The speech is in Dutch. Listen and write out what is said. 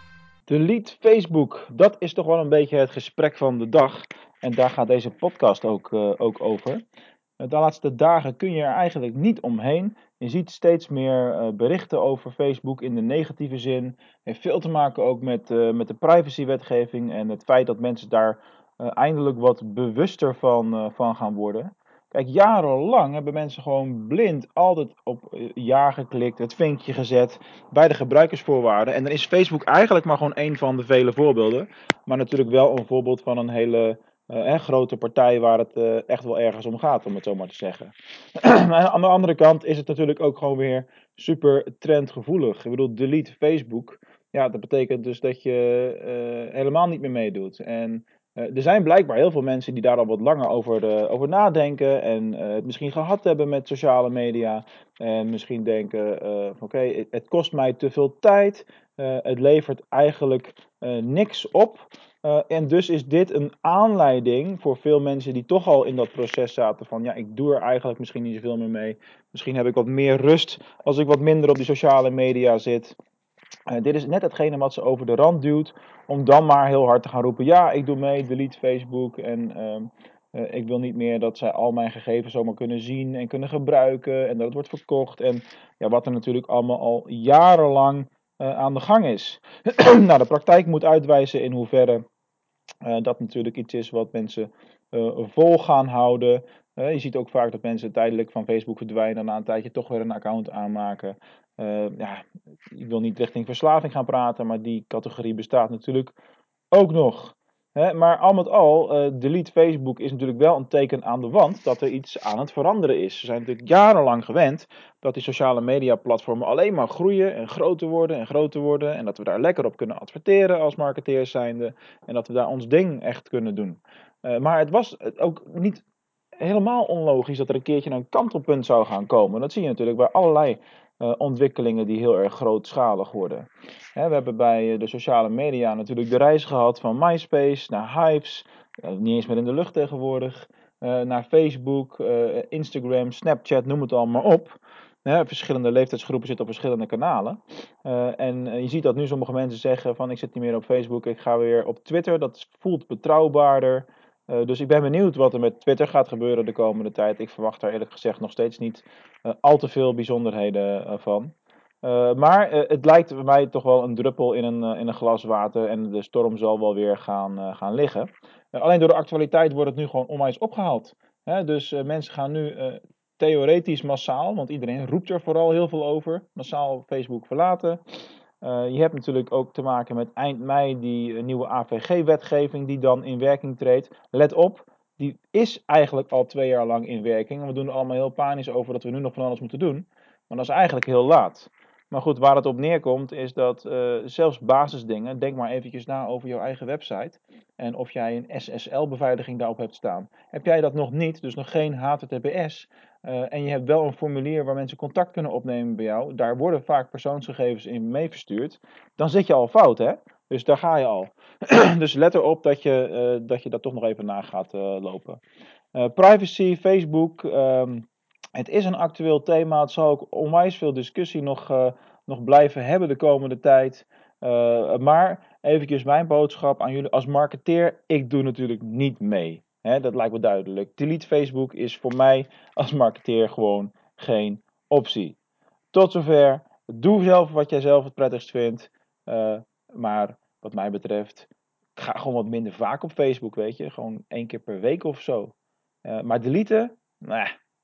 Delete Facebook, dat is toch wel een beetje het gesprek van de dag. En daar gaat deze podcast ook, eh, ook over. Eh, De laatste dagen kun je er eigenlijk niet omheen. Je ziet steeds meer eh, berichten over Facebook in de negatieve zin. Heeft veel te maken ook met, eh, met de privacywetgeving en het feit dat mensen daar eindelijk wat bewuster van, eh, van gaan worden. Kijk, jarenlang hebben mensen gewoon blind altijd op eh, ja geklikt, het vinkje gezet bij de gebruikersvoorwaarden. En dan is Facebook eigenlijk maar gewoon één van de vele voorbeelden. Maar natuurlijk wel een voorbeeld van een hele eh, eh, grote partij waar het eh, echt wel ergens om gaat, om het zo maar te zeggen. aan de andere kant is het natuurlijk ook gewoon weer super trendgevoelig. Ik bedoel, delete Facebook. Ja, dat betekent dus dat je eh, helemaal niet meer meedoet. En eh, er zijn blijkbaar heel veel mensen die daar al wat langer over, eh, over nadenken en eh, het misschien gehad hebben met sociale media. En misschien denken eh, oké, het, kost mij te veel tijd, eh, het levert eigenlijk eh, niks op. Eh, en dus is dit een aanleiding voor veel mensen die toch al in dat proces zaten van ja, ik doe er eigenlijk misschien niet zoveel meer mee. Misschien heb ik wat meer rust als ik wat minder op die sociale media zit. Eh, dit is net hetgene wat ze over de rand duwt, om dan maar heel hard te gaan roepen: ja, ik doe mee, delete Facebook. En ehm, eh, ik wil niet meer dat zij al mijn gegevens zomaar kunnen zien en kunnen gebruiken. En dat het wordt verkocht. En ja, wat er natuurlijk allemaal al jarenlang eh, aan de gang is. nou, de praktijk moet uitwijzen in hoeverre dat natuurlijk iets is wat mensen vol gaan houden. Je ziet ook vaak dat mensen tijdelijk van Facebook verdwijnen en na een tijdje toch weer een account aanmaken. Eh, ja, ik wil niet richting verslaving gaan praten, maar die categorie bestaat natuurlijk ook nog. Hè, maar al met al, eh, delete Facebook is natuurlijk wel een teken aan de wand dat er iets aan het veranderen is. We zijn natuurlijk jarenlang gewend dat die sociale media platformen alleen maar groeien en groter worden en groter worden. En dat we daar lekker op kunnen adverteren als marketeers zijnde. En dat we daar ons ding echt kunnen doen. Eh, maar het was ook niet helemaal onlogisch dat er een keertje een kantelpunt zou gaan komen. Dat zie je natuurlijk bij allerlei eh, ontwikkelingen die heel erg grootschalig worden. Hè, we hebben bij eh, de sociale media natuurlijk de reis gehad van MySpace naar Hives, eh, niet eens meer in de lucht tegenwoordig, naar Facebook, Instagram, Snapchat, noem het allemaal op. Verschillende leeftijdsgroepen zitten op verschillende kanalen. En je ziet dat nu sommige mensen zeggen van ik zit niet meer op Facebook, ik ga weer op Twitter. Dat voelt betrouwbaarder. Eh, dus ik ben benieuwd wat er met Twitter gaat gebeuren de komende tijd. Ik verwacht daar eerlijk gezegd nog steeds niet eh, al te veel bijzonderheden eh, van. Maar het lijkt bij mij toch wel een druppel in een, in een glas water en de storm zal wel weer gaan, gaan liggen. Alleen door de actualiteit wordt het nu gewoon onwijs opgehaald. Hè? Dus mensen gaan nu theoretisch massaal, want iedereen roept er vooral heel veel over, massaal Facebook verlaten. Eh, je hebt natuurlijk ook te maken met eind mei die eh, nieuwe AVG-wetgeving die dan in werking treedt. Let op, die is eigenlijk al twee jaar lang in werking. En we doen er allemaal heel panisch over dat we nu nog van alles moeten doen. Maar dat is eigenlijk heel laat. Maar goed, waar het op neerkomt is dat eh, zelfs basisdingen, denk maar eventjes na over jouw eigen website. En of jij een SSL-beveiliging daarop hebt staan. Heb jij dat nog niet, dus nog geen HTTPS, eh, en je hebt wel een formulier waar mensen contact kunnen opnemen bij jou, daar worden vaak persoonsgegevens in mee verstuurd, dan zit je al fout, hè? Dus daar ga je al. dus let erop dat je, eh, dat je dat toch nog even na gaat lopen. Privacy, Facebook, ehm, het is een actueel thema. Het zal ook onwijs veel discussie nog, eh, nog blijven hebben de komende tijd. Eh, maar eventjes mijn boodschap aan jullie als marketeer. Ik doe natuurlijk niet mee. Dat lijkt me duidelijk. Delete Facebook is voor mij als marketeer gewoon geen optie. Tot zover. Doe zelf wat jij zelf het prettigst vindt. Eh, maar wat mij betreft, ga gewoon wat minder vaak op Facebook, weet je. Gewoon één keer per week of zo. Maar deleten, nee,